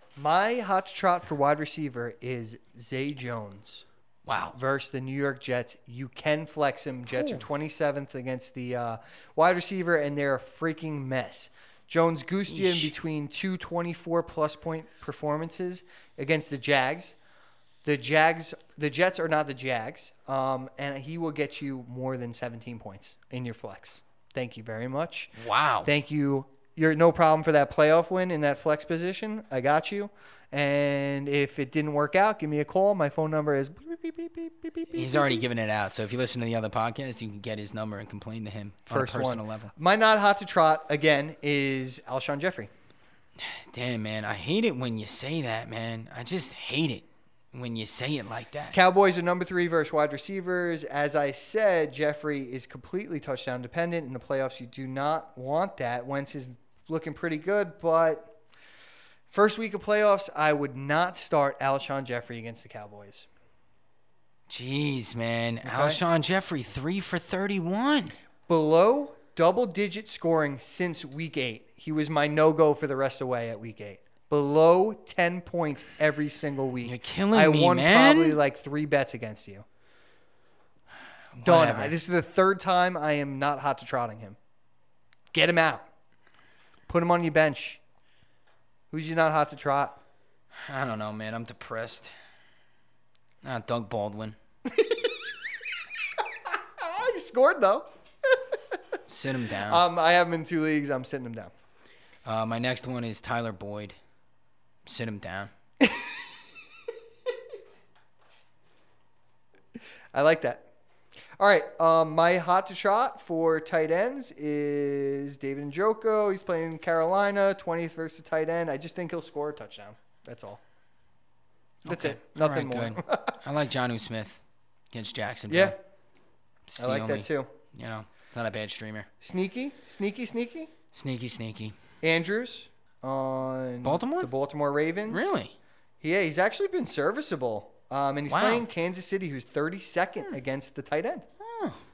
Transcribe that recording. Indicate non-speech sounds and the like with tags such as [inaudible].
My hot trot for wide receiver is Zay Jones. Wow. versus the New York Jets. You can flex him. Jets are 27th against the uh, wide receiver, and they're a freaking mess. Jones goosed you in between two 24 plus point performances against the Jags. The Jags, the Jets are not the Jags, um, and he will get you more than 17 points in your flex. Thank you very much. Wow. Thank you. You're no problem for that playoff win in that flex position. I got you. And if it didn't work out, give me a call. My phone number is. beep, beep, beep, beep, beep, beep, beep, He's already given it out. So if you listen to the other podcast, you can get his number and complain to him first on a personal one. level. My not hot to trot again is Alshon Jeffrey. Damn, man. I hate it when you say that, man. I just hate it when you say it like that. Cowboys are number three versus wide receivers. As I said, Jeffrey is completely touchdown dependent in the playoffs. You do not want that. Wentz is looking pretty good, but first week of playoffs, I would not start Alshon Jeffrey against the Cowboys. Jeez, man. Alshon Jeffrey, three for 31. below double digit scoring since week eight. He was my no go for the rest of the way at week eight. Below 10 points every single week. You're killing I me, won man. probably like three bets against you. Done. Whatever. This is the third time I am not hot to trotting him. Get him out. Put him on your bench. Who's you not hot to trot? I don't know, man. I'm depressed. Ah, Doug Baldwin. Oh, he scored though. Sit him down. Um, I have him in two leagues. I'm sitting him down. Uh, my next one is Tyler Boyd. Sit him down. I like that. All right. Um, my hot to trot for tight ends is David Njoko. He's playing Carolina, 20th versus tight end. I just think he'll score a touchdown. That's all. That's Okay. it. Nothing All right, more. good. I like John U. Smith against [laughs] Jacksonville. yeah, It's I the like only- that too. You know, it's not a bad streamer. Sneaky, sneaky, sneaky. Sneaky, sneaky. Andrews on Baltimore? the Baltimore Ravens. Really? Yeah, he's actually been serviceable. Um, and he's Wow. playing Kansas City, who's 32nd against the tight end. Oh,